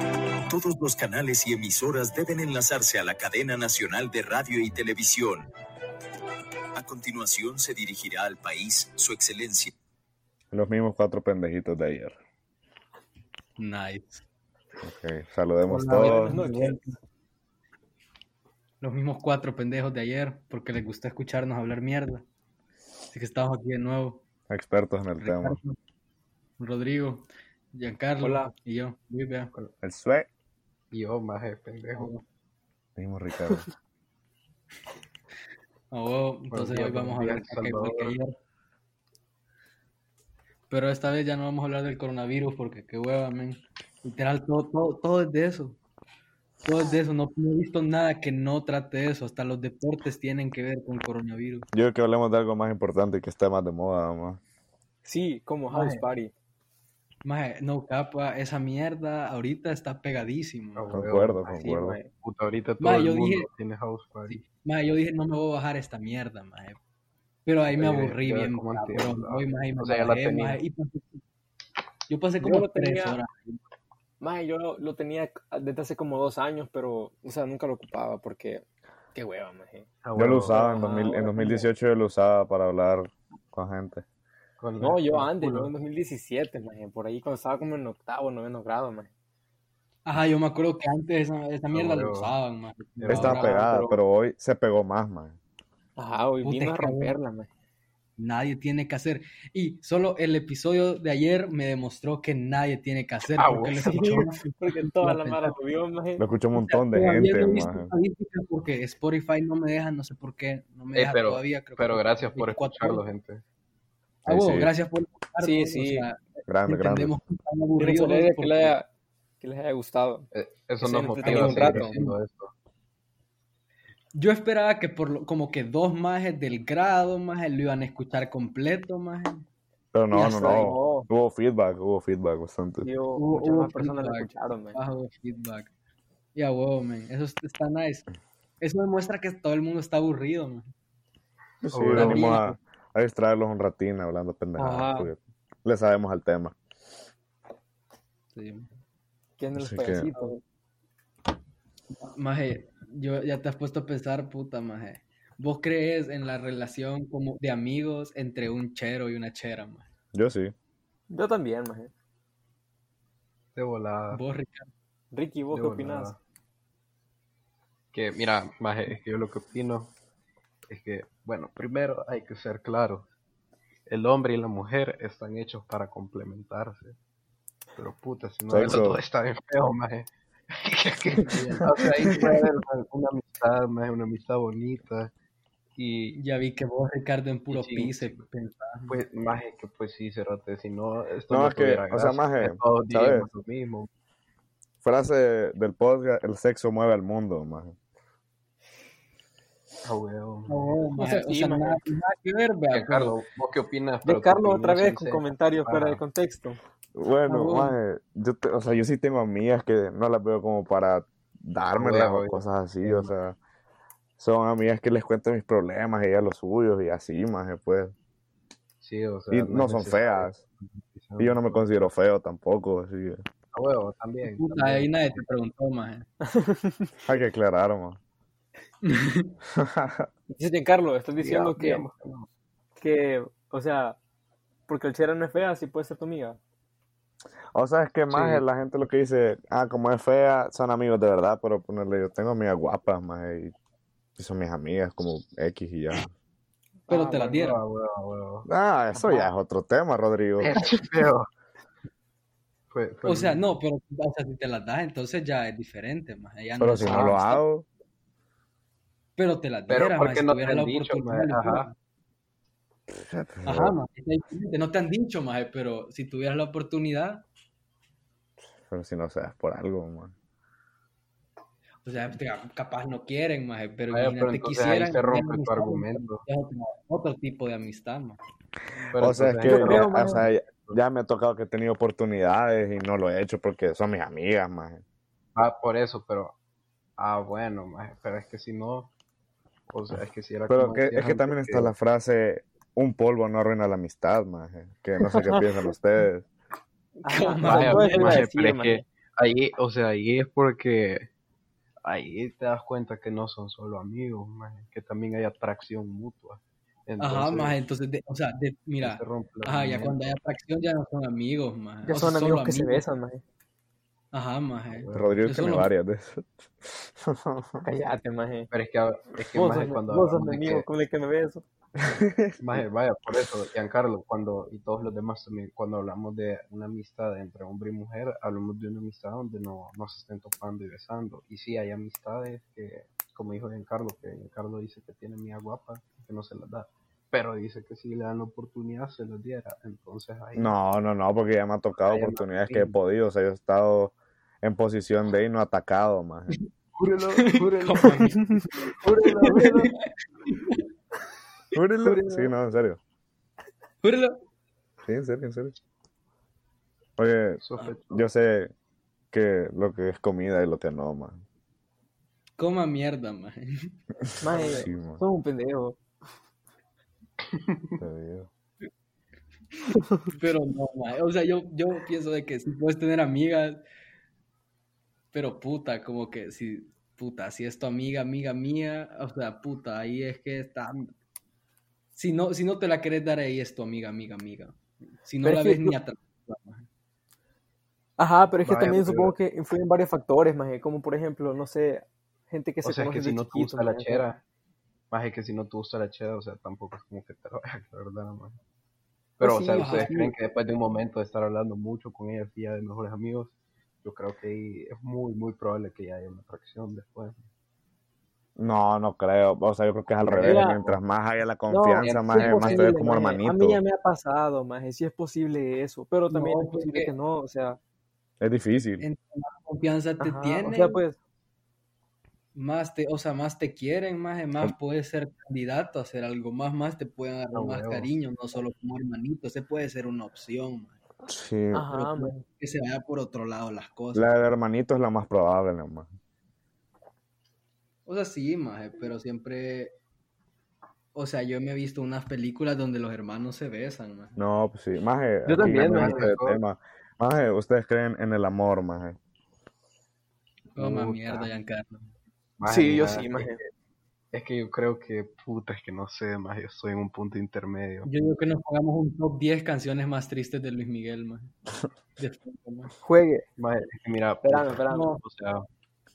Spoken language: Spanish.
Todos los canales y emisoras deben enlazarse a la cadena nacional de radio y televisión. A continuación se dirigirá al país su excelencia. Los mismos cuatro pendejitos de ayer. Nice. Ok, saludemos todos. Los mismos cuatro pendejos de ayer, porque les gusta escucharnos hablar mierda. Así que estamos aquí de nuevo. Expertos en el tema. Rodrigo, Giancarlo Hola. y yo. Luis, vea. El sue. Y yo, maje, pendejo. Mismo Ricardo. Ah, huevo, entonces hoy vamos a hablar ayer. Pero esta vez ya no vamos a hablar del coronavirus porque qué hueva, men. Literal, todo, todo, todo es de eso. Todo es de eso. No, no he visto nada que no trate de eso. Hasta los deportes tienen que ver con coronavirus. Yo creo que hablemos de algo más importante que está más de moda, más. Sí, como House. Party. Maje, no capa, esa mierda ahorita está pegadísimo. Ah, maje. Concuerdo, concuerdo. Maje. Puta, ahorita todo Maje, el yo mundo dije- tiene House Party. Sí. Maje, yo dije, no me voy a bajar esta mierda, maje. Pero ahí me aburrí bien, cabrón. Hoy, maje, me O sea, ya la bajé, tenía. maje, y pasé- yo pasé Yo como lo tres tenía- horas. Maje, yo lo, lo tenía desde hace como dos años, pero, o sea, nunca lo ocupaba porque, qué hueva, maje. Yo lo usaba en, Ajá, 2000 en ahora 2018, yo lo usaba para hablar con gente. No, yo antes, yo en 2017, maje, por ahí cuando estaba como en octavo, noveno grado, maje. Ajá, yo me acuerdo que antes esa, esa mierda la huevo. usaban. Pero Estaba ahora pegada, pero- pero hoy se pegó más, man. Ajá, hoy Puta, vino a romperla, maje. Nadie tiene que hacer. Y solo el episodio de ayer me demostró que nadie tiene que hacer. Ah, porque lo escuchó. Porque toda Iba la a mara pensar. subió, maje. Lo escuchó un montón de gente, no man. porque Spotify no me deja, no sé por qué. No me Eh, deja pero, todavía. Creo pero gracias por 24 escucharlo, gente. Ah, sí. gracias por escucharnos. Sí, o sí. sea, Grande, grande. que están Tiene aburridos. soledad que, porque- le haya, que les haya gustado. Eh, Eso nos motiva un rato. esto. Yo esperaba que por lo- como que dos majes del grado, majes, lo iban a escuchar completo, majes. Pero no, no, no. ahí. Hubo feedback, hubo feedback bastante. Hubo- muchas hubo más personas lo feedback. escucharon, maje. bajo feedback. Ya, huevo, man. Eso es- está nice. Eso demuestra que todo el mundo está aburrido, man. Sí, Obvio. venimos a, a distraerlos un ratín hablando pendejadas. Porque Le sabemos al tema. Sí. ¿Quién de los Así que-? Maje, yo ya te has puesto a pensar, puta, maje. ¿Vos crees en la relación como de amigos entre un chero y una chera, maje? Yo sí. Yo también, maje. De volada. Vos, Ricardo. Ricky, ¿vos de qué volada. opinás? Que, mira, maje, es que yo lo que opino es que, bueno, primero hay que ser claro. El hombre y la mujer están hechos para complementarse. Pero puta, si no, eso todo está bien feo, maje. o sea, ahí puede haber una, una amistad, maje, una amistad bonita. Y Ya vi que vos, Ricardo, en puro Sí, pensás. pues, maje, que pues sí, cerote, si no, esto No, no, es que, tuviera o sea, gracia, maje, todos ¿sabes? lo mismo. Frase del podcast, el sexo mueve al mundo, man. Ah, weón. No, maje, sea, o sí, sea, maje. nada, nada que ver, vea. Que, Carlos, ¿vos qué opinas? De Carlos otra vez con comentarios fuera de contexto. Bueno, Ah, bueno. maje, yo, te- o sea, yo sí tengo amigas que no las veo como para dármelas o cosas así, o sea, son amigas que les cuento mis problemas y ellas los suyos y así, maje, pues. Sí, o sea, Y no son feas, y yo no me considero feo tampoco, así que A huevo, también. Puta, también. ahí nadie te preguntó, maje. hay que aclarar, man. Dice Giancarlo, estás diciendo que, digamos que no. o sea, porque el chera no es fea, sí puede ser tu amiga. O sea, es que más Sí. la gente lo que dice, ah, como es fea, son amigos de verdad, pero ponerle, yo tengo amigas guapas, más y, son mis amigas como X y ya. Pero Ah, te la bueno, dieron. Ah, eso ya es otro tema, Rodrigo. Qué feo. Fue- fue O sea, no, pero o sea, si te las das, entonces ya es diferente. Ya no Pero es si no lo hago, Pero te las Pero dieras, ¿por maje, qué si no te la han dicho, oportunidad. maje? Ajá. Ajá, maje. No te han dicho, maje, pero si tuvieras la oportunidad, pero si no seas por algo, man. o sea, capaz no quieren, maje, pero pero imagínate ahí quisieran. se rompe ya tu amistad, argumento. otro, tipo de amistad, maje. Pero o sea, es que entonces- Yo creo, ya, o maje. sea, ya, ya me ha tocado que he tenido oportunidades y no lo he hecho porque son mis amigas, más. Ah, por eso, pero. Ah, bueno, maje, pero es que si no. O sea, es que si era Pero como que, es que también está que- la frase, un polvo no arruina la amistad, más. Que no sé qué piensan ustedes. Ajá, ¿Cómo? o sea, Maje, todo eso iba a maje, decir, pero es maje. que ahí, o sea, ahí es porque ahí te das cuenta que no son solo amigos, maje, que también hay atracción mutua. Ajá, Entonces, maje, entonces, de- o sea, de- mira, se ajá, ya cuando hay atracción ya no son amigos, maje. Ya son amigos que se amigos. besan, maje. Ajá, maje. Rodrigo Eso tiene no- varias de esas. Cállate, maje. Pero es que, es que Vos maje, sos, cuando vos sos hablamos mi amigo que- con el que me beso. Maje, vaya, por eso, Giancarlo, cuando, y todos los demás también, cuando hablamos de una amistad entre hombre y mujer, hablamos de una amistad donde no, no se estén topando y besando. Y sí, hay amistades que, como dijo Giancarlo, que Giancarlo dice que tiene mía guapa, que no se las da. Pero dice que si le dan la oportunidad, se las diera. Entonces ahí. No, no, no, porque ya me ha tocado oportunidades que he podido. O sea, yo he estado en posición de ir no atacado, más. Júrelo, júrelo, júrelo, júrelo. Júrelo. Sí, no, en serio. Júralo. Sí, en serio, en serio. Oye, yo sé que lo que es comida y lo que no, man. Coma mierda, maje. Maje, Sí, man, sos un pendejo. te digo. Pero no, maje. O sea, yo, yo pienso de que si puedes tener amigas, pero puta, como que si, puta, si es tu amiga, amiga mía, o sea, puta, ahí es que está. Si no, si no te la querés dar ahí es tu amiga, amiga, amiga. Si no Pero la es que ves yo- ni maje. Ajá, pero es que Vaya, también pero- supongo que influyen varios factores, maje, como por ejemplo, no sé, gente que O se sea, conoce que si de no te gusta la maje, chera, más es que si no te gusta la chera, o sea, tampoco es como que te lo vayas a verdad, más. Pero, Pues o sea, ajá, ustedes sí. creen que después de un momento de estar hablando mucho con ella, ya de mejores amigos, yo creo que ahí es muy, muy probable que ya haya una atracción después. No, no creo. O sea, yo creo que es al Mira. revés. Mientras más haya la confianza, más, es más posible, como maje. hermanito. A mí ya me ha pasado, maje, sí es posible eso, pero también No, es posible que no, o sea, Es difícil. Entre más confianza te ajá, tienen, o sea, pues, más te, o sea, más te quieren, más, más puedes ser candidato a hacer algo más, más te pueden agarrar A más cariño, no solo como hermanito, ese puede ser una opción, maje. Sí. ajá, que se vaya por otro lado las cosas. La de hermanito es la más probable, nomás. O sea, sí, maje, pero siempre, o sea, yo me he visto unas películas donde los hermanos se besan, maje. No, pues sí. Maje, Yo también, maje. de tema. Maje, ustedes creen en el amor, maje. Toma mierda, Giancarlo. Maje, Sí, yo sí, es maje. Es que yo creo que, puta, es que no sé, más yo estoy en un punto intermedio. Yo digo que nos pongamos un top 10 canciones más tristes de Luis Miguel, maje. Juegue, Maje, es que mira, Espérame, espérame. No. o sea,